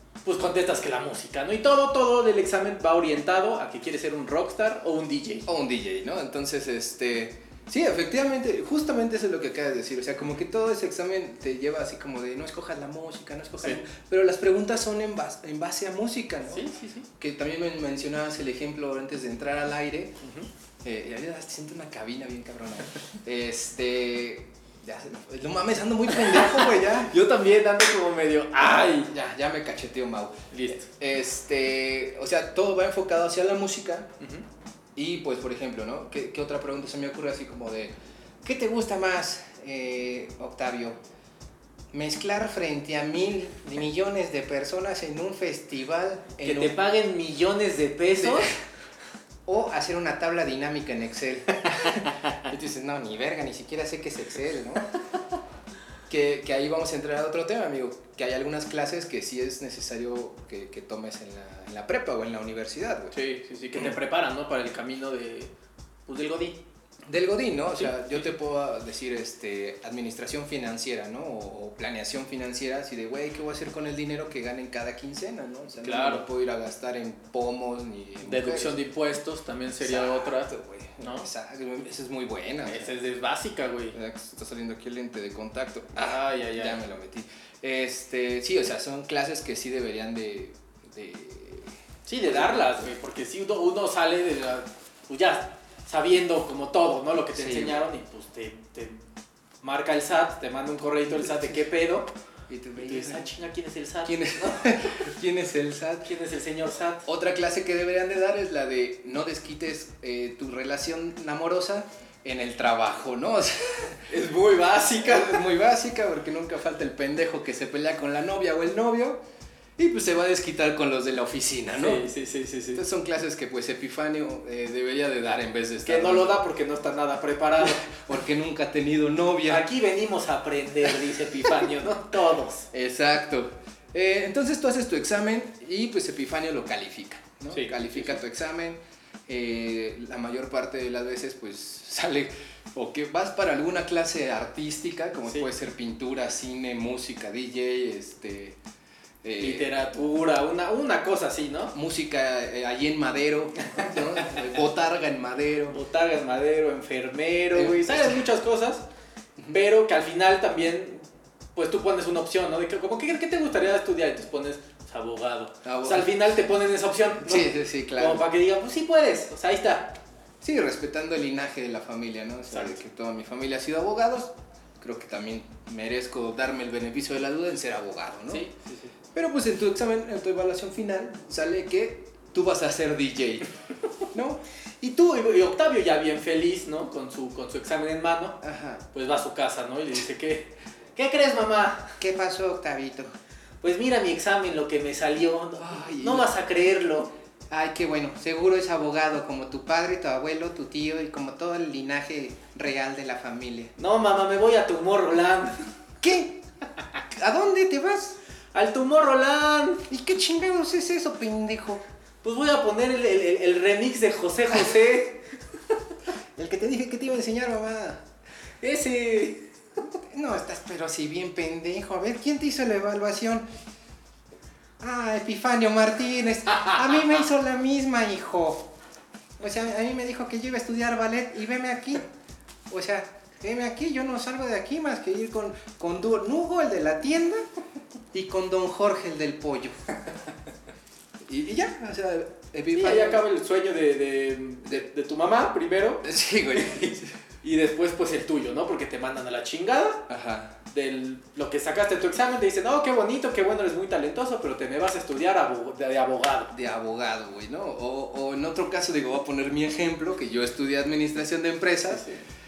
pues contestas que la música, ¿no? Y todo, todo del examen va orientado a que quieres ser un rockstar o un DJ. o un DJ, ¿no? Entonces, este, sí, efectivamente, justamente eso es lo que acabas de decir, o sea, como que todo ese examen te lleva así como de no escojas la música, no escojas, Sí. la- pero las preguntas son en base, en base a música, ¿no? Sí, sí, sí. Que también me mencionabas el ejemplo antes de entrar al aire, eh, y ahorita te siento una cabina bien cabrona. este, ya, se me fue. no mames, ando muy pendejo, güey, ya. Yo también dando como medio, ¡ay! Ya, ya me cacheteó Mau. Listo. Este, o sea, todo va enfocado hacia la música, Ujú. y pues, por ejemplo, ¿no? ¿Qué, qué otra pregunta se me ocurre así como de, ¿qué te gusta más, eh, Octavio? ¿Mezclar frente a mil millones de personas en un festival en Que te un- paguen millones de pesos. o hacer una tabla dinámica en Excel? y tú dices, no, ni verga, ni siquiera sé qué es Excel, ¿no? que, que ahí vamos a entrar a otro tema, amigo, que hay algunas clases que sí es necesario que, que tomes en la, en la prepa o en la universidad, güey. Sí, sí, sí, que te preparan, ¿no? Para el camino de, pues, del Godín. Del Godín, ¿no? O Sí. sea, yo te puedo decir este, administración financiera, ¿no? O, o planeación financiera, así de, güey, ¿qué voy a hacer con el dinero que gane en cada quincena, ¿no? O sea, no Claro. me lo puedo ir a gastar en pomos ni... en Deducción de mujeres. impuestos también sería Exacto, otra. güey. ¿no? Exacto, esa es muy buena. güey. Esa es de- básica, güey. Mira que se está saliendo aquí el lente de contacto. Ah, Ay, ay, ay. ya me lo metí. Este, sí, o sea, son clases que sí deberían de... de- Sí, de darlas, güey, porque si uno, uno sale de la, pues ya, sabiendo como todo, ¿no? Lo que te Sí, enseñaron y pues te, te marca el SAT, te manda un correito el SAT de qué pedo. Y tú Y tú dices, ah, chinga, ¿quién es el SAT? ¿Quién es, ¿Quién es el SAT? ¿Quién es el señor SAT? Otra clase que deberían de dar es la de no desquites eh, tu relación amorosa en el trabajo, ¿no? O sea, Es muy básica. es muy básica porque nunca falta el pendejo que se pelea con la novia o el novio y pues se va a desquitar con los de la oficina, ¿no? Sí, sí, sí, sí, sí. Estas son clases que pues Epifanio eh, debería de dar en vez de estar... Que no lo da porque no está nada preparado. Porque nunca ha tenido novia. Aquí venimos a aprender, dice Epifanio, ¿no? Todos. Exacto. Eh, entonces tú haces tu examen y pues Epifanio lo califica, ¿no? Sí, califica tu examen. eh, la mayor parte de las veces pues sale o que vas para alguna clase artística, como Sí. puede ser pintura, cine, música, DJ, este... eh, Literatura, una, una cosa así, ¿no? Música eh, allí en madero, ¿no? botarga en madero. Botargas, madero, enfermero, Eh, güey. Sabes muchas cosas, pero que al final también, pues tú pones una opción, ¿no? De que, como, ¿qué, qué te gustaría estudiar? Y tú pones pues, abogado. Abogado. O sea, al final te ponen esa opción, ¿no? Sí, sí, sí, claro. Como para que digan, pues sí puedes, o sea, ahí está. Sí, respetando el linaje de la familia, ¿no? O sea, Exacto. que toda mi familia ha sido abogados. Creo que también merezco darme el beneficio de la duda en ser abogado, ¿no? Sí, sí, sí. Pero pues en tu examen, en tu evaluación final, sale que tú vas a ser DJ, ¿no? Y tú, y, y Octavio ya bien feliz, ¿no? Con su, con su examen en mano, Ajá. pues va a su casa, ¿no? Y le dice, ¿qué? ¿Qué crees, mamá? ¿Qué pasó, Octavito? Pues mira mi examen, lo que me salió. No, Ay, no vas a creerlo. Ay, qué bueno. Seguro es abogado como tu padre, tu abuelo, tu tío y como todo el linaje real de la familia. No, mamá, me voy a Tomorrowland. ¿Qué? ¿A dónde te vas? ¡Al Tomorrowland! ¿Y qué chingados es eso, pendejo? Pues voy a poner el, el- el- el remix de José José. El que te dije que te iba a enseñar, mamá. Ese. No, estás pero si bien pendejo. A ver, ¿quién te hizo la evaluación? Ah, Epifanio Martínez. A mí me hizo la misma, hijo. O sea, a mí me dijo que yo iba a estudiar ballet y veme aquí. O sea, veme aquí, yo no salgo de aquí más que ir con, con Du- Nugo, el de la tienda, y con Don Jorge, el del pollo. Y, y ya, o sea, Y Epifanio... ahí acaba el sueño de, de- de- de tu mamá primero. Sí, güey. Y después, pues el tuyo, ¿no? Porque te mandan a la chingada. Ajá. Del, lo que sacaste en tu examen te dicen, no, qué bonito, qué bueno, eres muy talentoso, pero te me vas a estudiar abo- de, de abogado. de abogado, güey, ¿no? O, o en otro caso, digo, voy a poner mi ejemplo, que yo estudié administración de empresas,